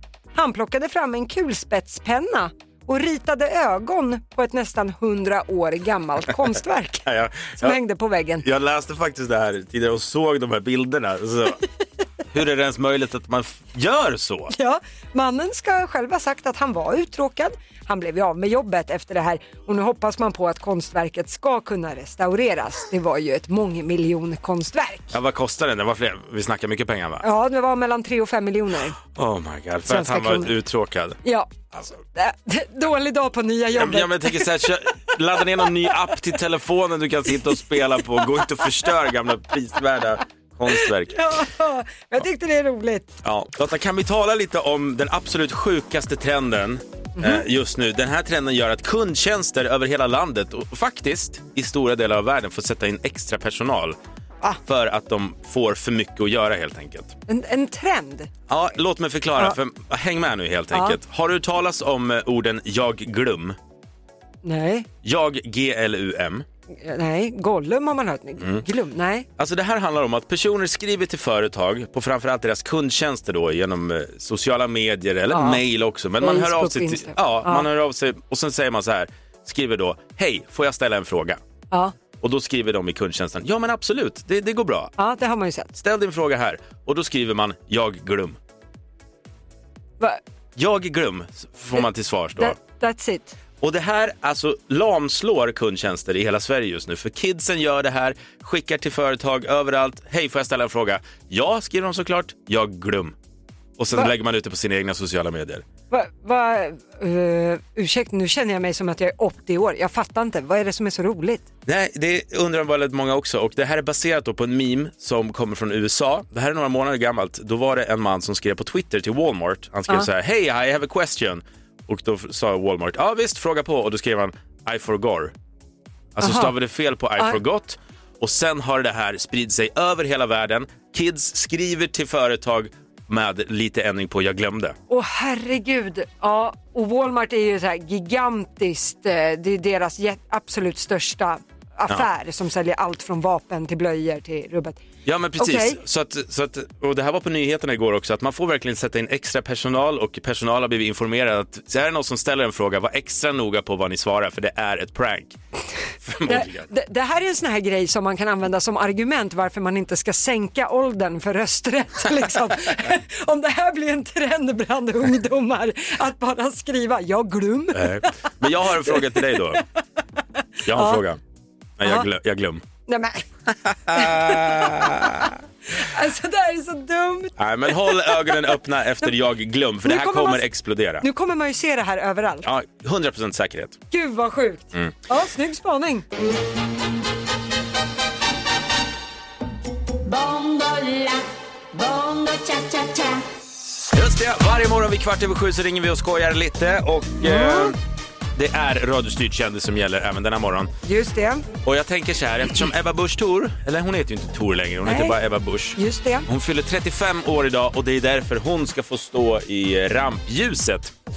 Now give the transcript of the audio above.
Han plockade fram en kulspetspenna och ritade ögon på ett nästan 100 år gammalt konstverk Ja, ja. som Ja. hängde på väggen. Jag läste faktiskt det här tidigare och såg de här bilderna. Så. Hur är det ens möjligt att man f- gör så? Ja, mannen ska själv ha sagt att han var uttråkad. Han blev ju av med jobbet efter det här och nu hoppas man på att konstverket ska kunna restaureras. Det var ju ett mångmiljonkonstverk. Ja, vad kostar den? Det var fler. Vi snackar mycket pengar va? Ja, det var mellan 3 och 5 miljoner. Oh my god, för att Svenska han var kronor. uttråkad. Ja, Alltså. Äh, dålig dag på nya Ja, men jobbet. jag men tänker så här, kö- ladda ner någon ny app till telefonen du kan sitta och spela på. Gå inte och förstör gamla prisvärda konstverk. Ja, jag tyckte det är roligt. Ja. Lotta, kan vi tala lite om den absolut sjukaste trenden eh, just nu? Den här trenden gör att kundtjänster över hela landet och faktiskt i stora delar av världen får sätta in extra personal Ah. För att de får för mycket att göra helt enkelt. En, en trend. Ja, låt mig förklara. Ja. För, häng med nu helt enkelt. Har du talas om eh, orden jag glum? Nej, Jag G-L-U-M. nej. Gollum har man hört. Glum, nej. Alltså det här handlar om att personer skriver till företag på framförallt deras kundtjänster då genom eh, sociala medier eller Ja. mail också. Men man hör, av Facebook, sig till, Instagram. ja, Ja. man hör av sig och sen säger man så här, skriver då, hej, får jag ställa en fråga? Ja. Och då skriver de i kundtjänsten, ja men absolut, det, det går bra. ja, det har man ju sett. Ställ din fråga här. Och då skriver man, jag glum. Va? Jag glum, får man till svars då. That, that's it. Och det här alltså lamslår kundtjänster i hela Sverige just nu. För kidsen gör det här, skickar till företag överallt. Hej, får jag ställa en fråga? Ja, skriver de såklart. Jag glöm. Och sen Va? lägger man ut det på sina egna sociala medier. Va, va, eh, ursäkta, nu känner jag mig som att jag är 80 år. Jag fattar inte. Vad är det som är så roligt? Nej, det undrar väldigt många också. Och det här är baserat då på en meme som kommer från USA. Det här är några månader gammalt. Då var det en man som skrev på Twitter till Walmart. Han skrev så här, Hej, I have a question. Och då sa Walmart, ja visst, fråga på. Och då skrev han, I forgot. Alltså Aha. stavade fel på I Ah. forgot. Och sen har det här spridit sig över hela världen. Kids skriver till företag med lite ändring på jag glömde. Åh herregud. Ja, och Walmart är ju så här gigantiskt. eh, Det är deras jä- absolut största affär som säljer allt från vapen till blöjor till rubbet. Ja men precis, Okej. så att, så att, och det här var på nyheterna igår också, att man får verkligen sätta in extra personal och personal har blivit informerad att så här är det någon som ställer en fråga, var extra noga på vad ni svarar för det är ett prank. Det, Förmodligen. det, det här är en sån här grej som man kan använda som argument varför man inte ska sänka åldern för rösträtt. Liksom. Om det här blir en trend bland ungdomar att bara skriva jag glöm. Nej. Men jag har en fråga till dig då. Jag har en fråga. Nej, jag, Ja. glöm, jag glöm. Nej men. alltså det här är så dumt. Nej men håll ögonen öppna efter jag glöm för det Nu här kommer kommer, man- explodera. Nu kommer man ju se det här överallt. Ja, Mm. 100% säkerhet. Gud vad sjukt. Ja, snygg spaning. Bondola, bondo cha cha cha. Just det, varje morgon vid kvart över sju så ringer vi och skojar lite och eh, det är radiostyrd kändis som gäller även denna morgon. Just det, Och jag tänker så här, eftersom Ebba Busch Thor, eller hon heter ju inte Thor längre, hon heter Nej. bara Ebba Busch. just det. Hon fyller 35 år idag och det är därför hon ska få stå i rampljuset.